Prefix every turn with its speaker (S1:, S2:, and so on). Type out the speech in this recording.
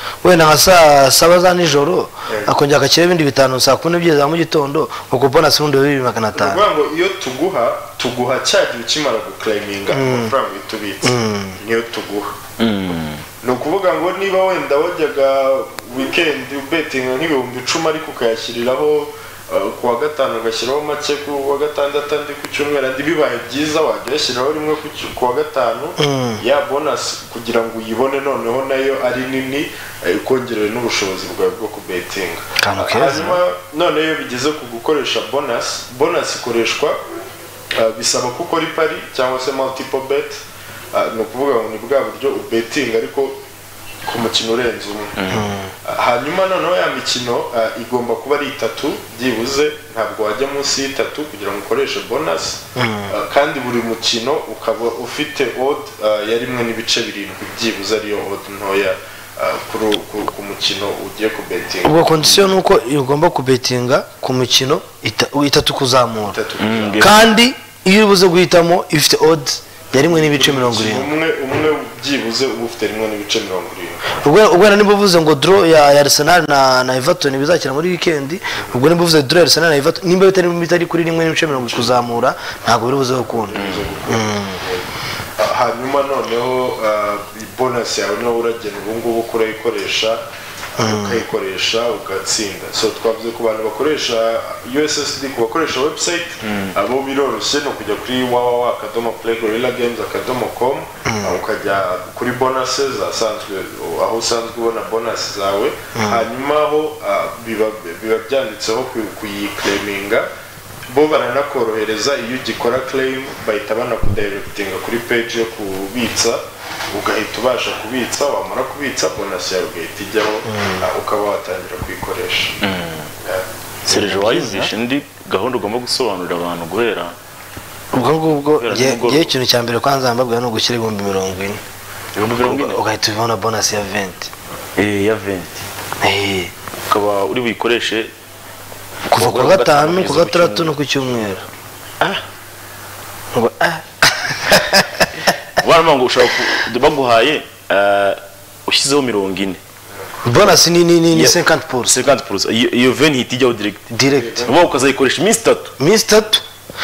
S1: wenda nka saa saba za nijoro akongera agashyiraho ibindi bitanu saa kumi n'ebyiri za mu gitondo ubwo bonasi ubundi biba bibiri magana
S2: ni
S1: atanu
S2: ukuvuga ngo iyo tuguha tuguha cya gihe ukimara guklayiminga
S1: Mm.
S2: amafaranga uhita ubitsa.
S1: Mm.
S2: niyo tuguha. Ni ukuvuga ngo niba wenda wajyaga wikendi ubetinga nk'ibihumbi icumi ariko ukayashyiriraho uh, ku wa gatanu ugashyiraho make ku wa gatandatu andi ku cyumweru andi bibaye byiza wajya uyashyiraho rimwe ku cy- ku wa gatanu
S1: Mm.
S2: ya bonasi kugira ngo uyibone noneho na yo ari nini eh, ikongerere n'ubushobozi bwawe bwo kubetinga hanyuma none iyo bigeze ku gukoresha bonasi bonasi ikoreshwa uh, bisaba ko ukora ipari cyangwa se multiple bet uh, ni ukuvuga ngo ni bwa buryo ubetinga ariko ku mukino urenze umwe. Uh, hanyuma noneho ya mikino uh, igomba kuba ari itatu byibuze ntabwo wajya munsi y'itatu kugira ngo ukoreshe bonasi Uh, kandi buri mukino ukaba ufite uh, ya rimwe n'ibice birindwi byibuze ariyo odd ntoya ku- ku mukino ugiye kubetinga
S1: ubwo kondisiyo ni uko ugomba kubetinga ku mikino ita- itatu kuzamura. Kandi iyo uri buze guhitamo ifite odi ya rimwe n'ibice mirongo irindwi.
S2: umwe umwe byibuze uba ufite rimwe n'ibice mirongo irindwi.
S1: Ubwo niba uvuze ngo dro ya Arsenal na Everton bizakina muri weekend ubwo niba uvuze dro ya Arsenal na Everton nimba bitari bitari kuri rimwe n'ibice mirongo kuzamura ntabwo biri buze gukunda. Mm.
S2: Ah, hanyuma noneho ah, bonasi yawe nawe uragena ubu ngubu uko urayikoresha ukayikoresha ugatsinda so twavuze ku bantu bakoresha ussd ku bakoresha website abo biroroshye ni ukujya kuri www akadomo play gorilla games akadomo com ukajya kuri bonuses asanzwe aho usanzwe ubona bonus zawe hanyuma aho ah, biba byanditseho kuyi- kuyiklaminga bo baranakorohereza iyo ugikora claim bahita banakudirectinga kuri page yo kubitsa ugahita ubasha kubitsa wamara kubitsa bonus yawe ugahita ijyaho ah, ukaba watangira kuyikoresha. Yeah.
S3: serije wayumvishe indi gahunda ugomba gusobanurira abantu guhera.
S1: Ubwo ngubwo ngewe ikintu cya mbere kwanza mbabwira ni ugushyira ibihumbi mirongo ine.
S3: Ibihumbi mirongo ine?
S1: Ugahita ubona bonasi ya venti.
S3: Eh, ya venti. Ukaba uri buyikoreshe
S1: kuva ku wa gatanu ku gatandatu no ku cyumweru.
S3: Waravuga ngo ushobora baguhaye eh, ushyizeho mirongo ine.
S1: Bonasi ni ni ni ni. 50 pour
S3: 50 purusa iyo veni ihita ijyaho direct.
S1: Direct.
S3: Uba ukazayikoresha iminsi itatu.
S1: Iminsi itatu?